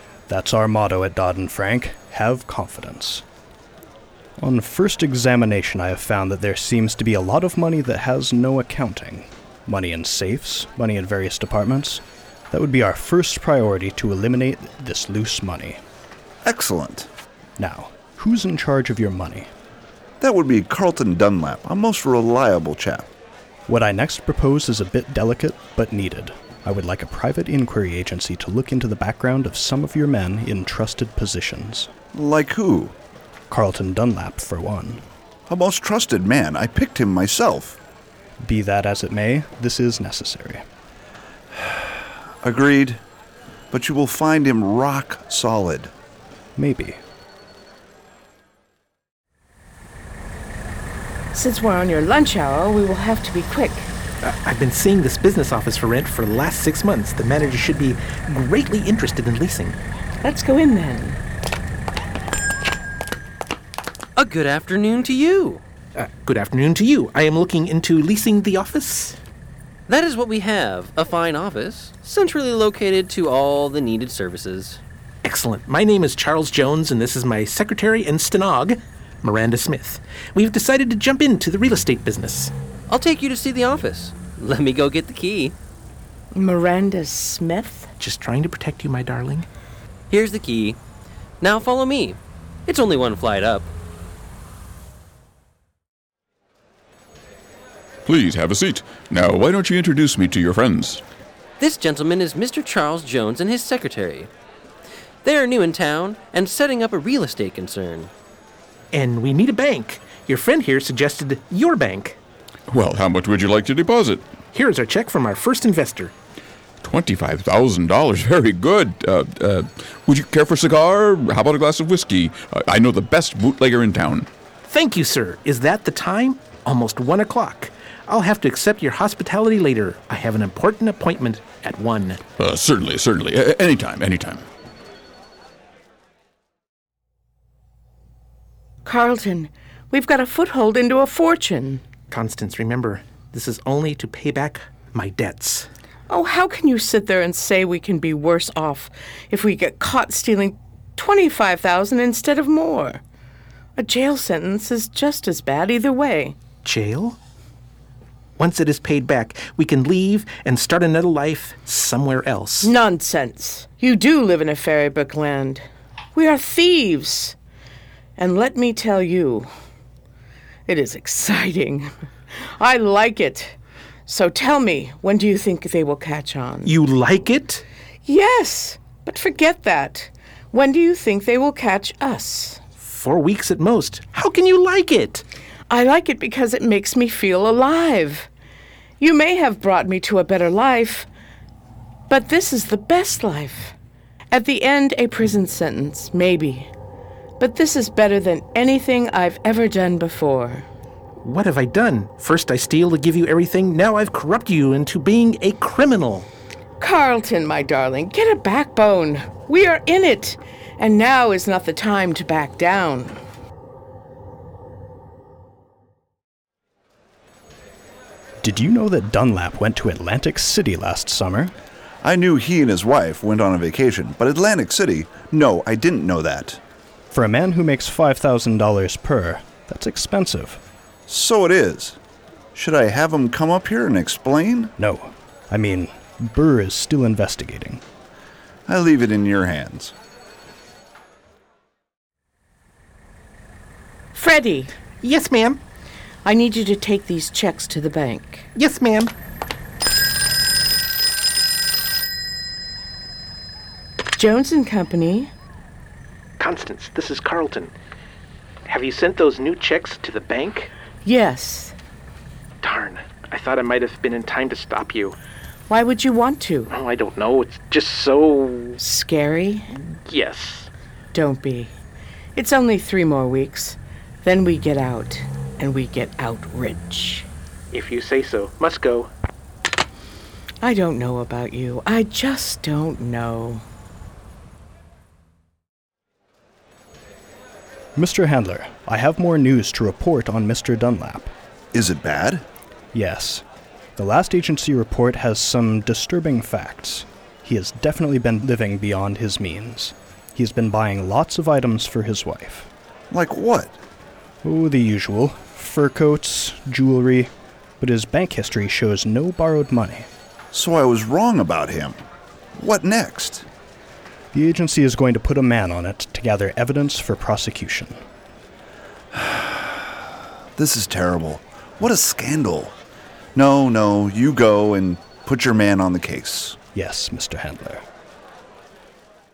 That's our motto at Dodd and Frank have confidence. On first examination, I have found that there seems to be a lot of money that has no accounting money in safes, money in various departments. That would be our first priority to eliminate this loose money. Excellent. Now, who's in charge of your money? That would be Carlton Dunlap, a most reliable chap. What I next propose is a bit delicate, but needed. I would like a private inquiry agency to look into the background of some of your men in trusted positions. Like who? Carlton Dunlap, for one. A most trusted man. I picked him myself. Be that as it may, this is necessary. Agreed. But you will find him rock solid. Maybe. Since we're on your lunch hour, we will have to be quick. Uh, I've been seeing this business office for rent for the last six months. The manager should be greatly interested in leasing. Let's go in then. A good afternoon to you. Uh, good afternoon to you. I am looking into leasing the office. That is what we have a fine office, centrally located to all the needed services. Excellent. My name is Charles Jones, and this is my secretary and stenog, Miranda Smith. We've decided to jump into the real estate business. I'll take you to see the office. Let me go get the key. Miranda Smith? Just trying to protect you, my darling. Here's the key. Now follow me. It's only one flight up. Please have a seat. Now, why don't you introduce me to your friends? This gentleman is Mr. Charles Jones and his secretary. They are new in town and setting up a real estate concern. And we need a bank. Your friend here suggested your bank. Well, how much would you like to deposit? Here is our check from our first investor. $25,000. Very good. Uh, uh, would you care for a cigar? How about a glass of whiskey? Uh, I know the best bootlegger in town. Thank you, sir. Is that the time? Almost one o'clock. I'll have to accept your hospitality later. I have an important appointment at one. Uh, certainly, certainly. Uh, anytime, anytime. Carlton, we've got a foothold into a fortune. Constance, remember, this is only to pay back my debts. Oh, how can you sit there and say we can be worse off if we get caught stealing 25,000 instead of more? A jail sentence is just as bad either way. Jail? Once it is paid back, we can leave and start another life somewhere else. Nonsense. You do live in a fairybook land. We are thieves. And let me tell you, it is exciting. I like it. So tell me, when do you think they will catch on? You like it? Yes, but forget that. When do you think they will catch us? Four weeks at most. How can you like it? I like it because it makes me feel alive. You may have brought me to a better life, but this is the best life. At the end, a prison sentence, maybe. But this is better than anything I've ever done before. What have I done? First I steal to give you everything, now I've corrupted you into being a criminal. Carlton, my darling, get a backbone. We are in it, and now is not the time to back down. Did you know that Dunlap went to Atlantic City last summer? I knew he and his wife went on a vacation, but Atlantic City? No, I didn't know that. For a man who makes $5,000 per, that's expensive. So it is. Should I have him come up here and explain? No. I mean, Burr is still investigating. I leave it in your hands. Freddie, Yes, ma'am. I need you to take these checks to the bank. Yes, ma'am. Jones and Company. Constance, this is Carlton. Have you sent those new checks to the bank? Yes. Darn. I thought I might have been in time to stop you. Why would you want to? Oh, I don't know. It's just so. Scary? Yes. Don't be. It's only three more weeks. Then we get out, and we get out rich. If you say so. Must go. I don't know about you. I just don't know. Mr. Handler, I have more news to report on Mr. Dunlap. Is it bad? Yes. The last agency report has some disturbing facts. He has definitely been living beyond his means. He has been buying lots of items for his wife. Like what? Oh, the usual fur coats, jewelry, but his bank history shows no borrowed money. So I was wrong about him. What next? The agency is going to put a man on it to gather evidence for prosecution. This is terrible. What a scandal. No, no, you go and put your man on the case. Yes, Mr. Handler.